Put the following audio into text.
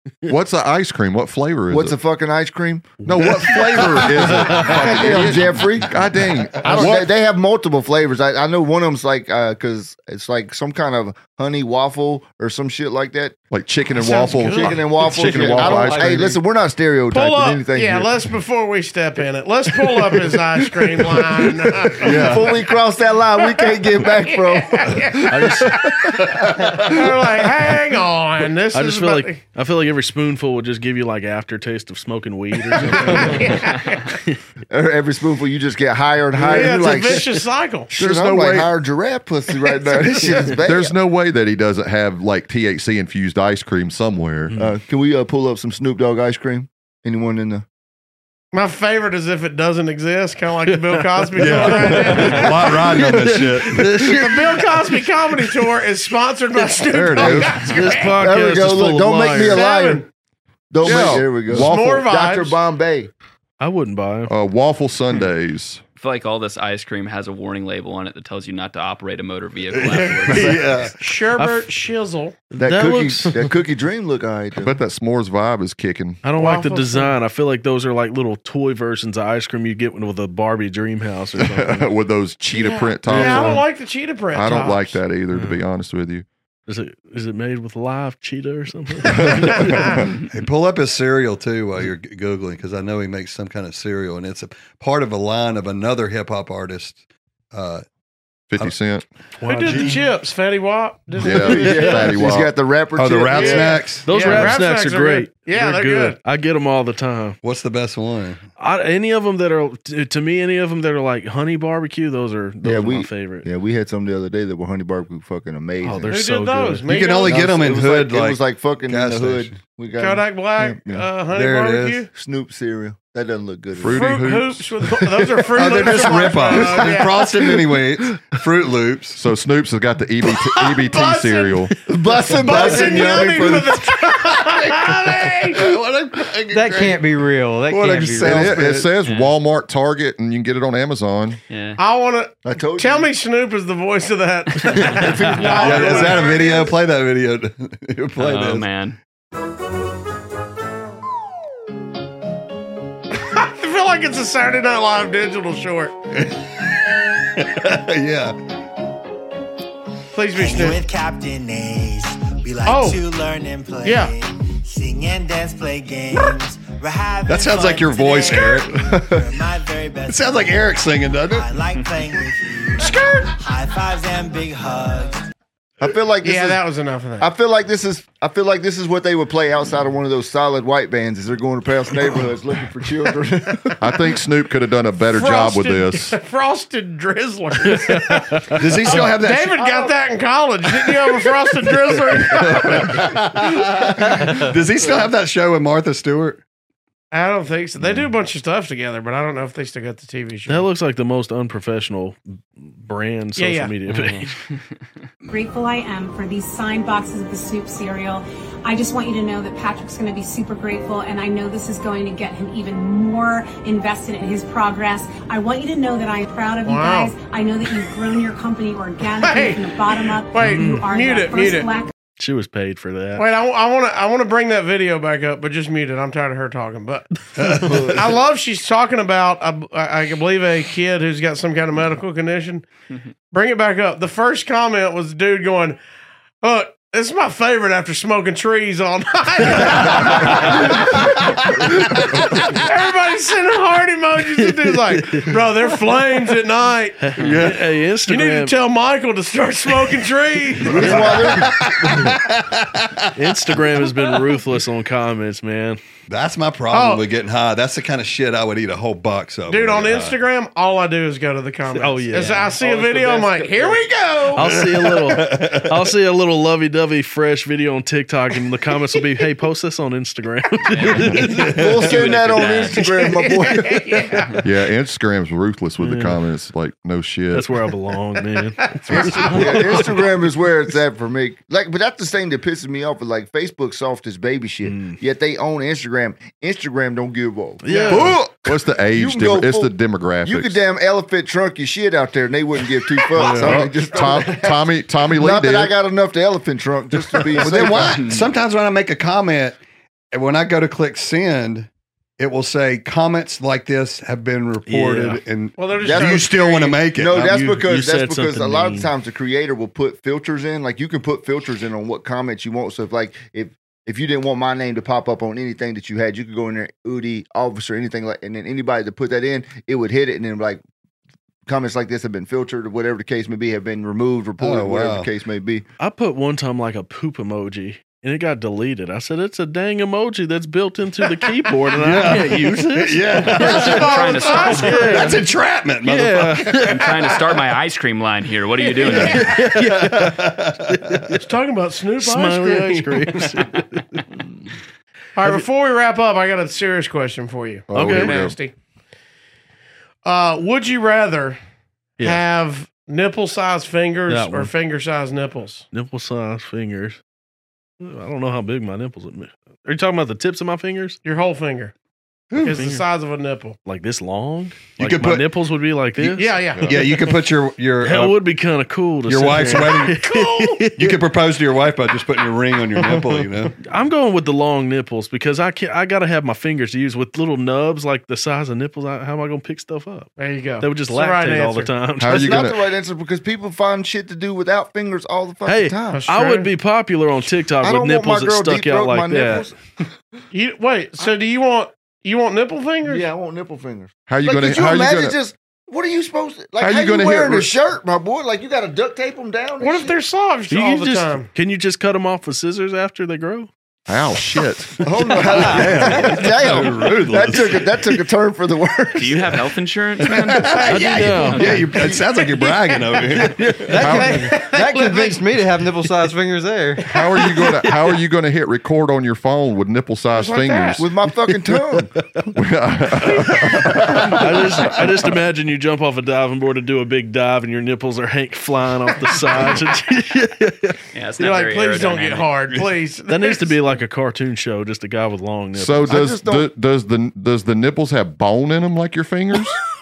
What's the ice cream? What flavor is What's a it? fucking ice cream? no, what flavor is it? Goddamn, Jeffrey. God dang! I don't, What- they, they have multiple flavors. I, I know one of them's like uh 'cause cause it's like some kind of honey waffle or some shit like that. like chicken and Sounds waffle. good. Chicken and waffle. Chicken and shit. I waffle don't- ice Hey, cream. listen, we're not stereotyping Pull up. anything. Yeah, here. let's before we step in it, let's pull up his ice cream line. Before we cross that line, we can't get back from. I just, They're like, hang on. This I is just feel about- like I feel like every spoonful would just give you like aftertaste of smoking weed or something. Every spoonful, you just get higher and higher. yeah, You're it's like, a vicious cycle. Shit, There's I'm no like way- higher giraffe pussy right now. This shit is bad. There's no way that he doesn't have like THC infused ice cream somewhere. Mm. Uh, can we uh, pull up some Snoop Dogg ice cream? Anyone in the? My favorite is if it doesn't exist, kind of like the Bill Cosby. tour. Yeah, a lot riding on this shit. the Bill Cosby comedy tour is sponsored by Snoop There it Dogg. is. this podcast There we go. is full Look, of don't make me a liars. liar. Seven. Don't Yeah. make. There we go. Waffle. S'more vibes. Doctor Bombay. I wouldn't buy it. Uh, waffle Sundays. I feel like all this ice cream has a warning label on it that tells you not to operate a motor vehicle afterwards. yeah, Sherbert Shizzle. That, That cookie. looks- that cookie dream look. All right. I though. bet that s'mores vibe is kicking. I don't like the Waffle design. I feel like those are like little toy versions of ice cream you get with a Barbie dream house or something. With those cheetah print tops Yeah, I on. don't like the cheetah print. I don't tops. like that either, to be Mm. honest with you. is it is it made with live cheetah or something? hey, pull up his cereal too while you're g- googling because I know he makes some kind of cereal and it's a part of a line of another hip hop artist uh, 50 Oh. Cent. Who did the chips? Fatty Wop? Did they Yeah. do the chips? Fatty He's Wop. got the rapper. oh, the chip. wrap Yeah. snacks. Those Yeah, wrap, wrap snacks, snacks are are great. good. Yeah, they're good. I get them all the time. What's the best one? I, any of them that are to, to me, any of them that are like honey barbecue, those are those Yeah, are my we- favorite. Yeah, we had some the other day that were honey barbecue fucking amazing. Oh, they're Who so did those? good. You can Migos? only It get was- them in it was hood. Like, Like, it was like fucking in gas the hood. station. We got Kodak Black, Yeah, yeah. Uh, honey There it barbecue. is. Snoop cereal. That doesn't look good. Fruity Fruit Hoops. hoops. with those are fruit oh, they're loops. just with rip-offs. marshmallows. They Yeah. frosted mini wheats, Fruit Loops. So Snoop's has got the E EBT, EBT Bussin'. cereal. Bussin' Bussin' yummy for the Tommy. That can't be real. That What a can't be sell- real. And it, it Sounds says Yeah. Walmart, Target, and you can get it on Amazon. Yeah. I want I told to tell you. me Snoop is the voice of that. Yeah, is that a video? Play that video. Play oh this. man. I feel like it's a Saturday Night Live digital short. yeah. Please be Hanging Snoop. with Captain Ace. We like Oh. to learn and play. Yeah. Sing and dance, play games. We're having That sounds fun like your voice, today. Eric. You're my very best It sounds like friend. Eric singing, doesn't I it? like playing with you. Skirt. High fives and big hugs. I feel like this Yeah, is that was enough of that. I feel like this is I feel like this is what they would play outside of one of those solid white bands as they're going past neighborhoods looking for children. I think Snoop could have done a better job with this. Frosted Drizzler. Does he still have that? David got that in college. Didn't you have a Frosted Drizzler? in college? Does he still have that show with Martha Stewart? I don't think so. They do a bunch of stuff together, but I don't know if they still got the TV That show. looks like the most unprofessional brand Yeah, social yeah. media page. grateful I am for these signed boxes of the Snoop cereal. I just want you to know that Patrick's going to be super grateful, and I know this is going to get him even more invested in his progress. I want you to know that I am proud of you Wow. guys. I know that you've grown your company organically Hey. from the bottom up. Wait, you are mute the it, first mute it. black She was paid for that. Wait, I, want to I want to bring that video back up, but just mute it. I'm tired of her talking. But I love she's talking about I, I believe a kid who's got some kind of medical condition. Bring it back up. The first comment was dude going, "Look, this is my favorite after smoking trees all night." Everybody's sending heart emojis. and dude's like, "Bro, they're flames at night. Hey, Instagram. You need to tell Michael to start smoking trees." Instagram has been ruthless on comments, man. That's my problem Oh. with getting high. That's the kind of shit I would eat a whole box of. Dude, when I on get high. Instagram, all I do is go to the comments. Oh, yeah. As I see Oh, a it's the video, I'm best like, here we go. I'll see a little, I'll see a little lovey-dovey fresh video on TikTok, and the comments will be, "Hey, post this on Instagram." We'll send that on Yeah. Instagram, my boy. Yeah, Instagram's ruthless Mm. with the comments. Like, no shit. That's where I belong, man. Yeah, Instagram is where it's at for me. Like, but that's the thing that pisses me off. Is like Facebook soft as baby shit, yet they own Instagram. Instagram don't give up. Yeah. What's the age? can go Difference? it's full- the demographics. You could damn elephant trunk your shit out there, and they wouldn't give two fucks. I mean, just Tom, Tommy, Tommy Lee not did. that I got enough to elephant trunk just to be. Well, then why? Sometimes when I make a comment, and when I go to click send, it will say comments like this have been reported, and Well, they're just That's do trying you to still want to make it? No, Um, that's you- you because said that's because a something lot mean. of times the creator will put filters in. Like you can put filters in on what comments you want. So if like if if you didn't want my name to pop up on anything that you had, you could go in there, Udi, officer, anything like, and then anybody that put that in, it would hit it, and then like comments like this have been filtered, or whatever the case may be, have been removed, reported, Oh, whatever wow. the case may be. I put one time like a poop emoji and it got deleted. I said, it's a dang emoji that's built into the keyboard and I can't use it. yeah, trying to start, that's entrapment, motherfucker. I'm trying to start my ice cream line here. What are you doing? there? It's talking about Snoop Smiley ice ice cream. creams. All right, before we wrap up, I got a serious question for you. Oh, here we go. Nasty. Uh, would you rather Yeah. have nipple sized fingers That or one. finger sized nipples? Nipple size fingers. I don't know how big my nipples are. Are you talking about the tips of my fingers? Your whole finger is the Finger. size of a nipple. Like this long? You Like could my put- nipples would be like this? Yeah, yeah. Yeah, you could put your your That uh, would be kind of cool to your sit wife's there. wedding. Cool. You could propose to your wife by just putting your ring on your nipple. You know, I'm going with the long nipples because I can't I gotta have my fingers used with little nubs like the size of nipples. I, how am I gonna pick stuff up? There you go. They would just It's the lactate right all the answer. time. How are That's you not gonna? the right answer because people find shit to do without fingers all the fucking Hey, time. That's I true. would be popular on TikTok I with don't want my nipples that girl deep stuck out throat my like that. nipples. You, wait, so do you want you want nipple fingers? Yeah, I want nipple fingers. How you Like, gonna? could you how you imagine gonna? just What are you supposed to like? How How, you you gonna wearing hit- a shirt, my boy? Like you got to duct tape them down. and What if shit? they're slobs You all can the just- time? Can you just cut them off with scissors after they grow? Ow, shit. Oh, no. Damn, that took a, that took a turn for the worse. Do you have health insurance, man? yeah, No. Yeah, you, it sounds like you're bragging over here. That, that convinced me to have nipple-sized fingers there. How are you going to How are you going to hit record on your phone with nipple sized Just like fingers? with my fucking tongue. I just, I just imagine you jump off a diving board to do a big dive, and your nipples are hank flying off the sides. Yeah, it's not You're like, very please don't get aerodynamic. hard, please. that needs to be like a cartoon show, just a guy with long nipples. So does just the, does the does the nipples have bone in them like your fingers?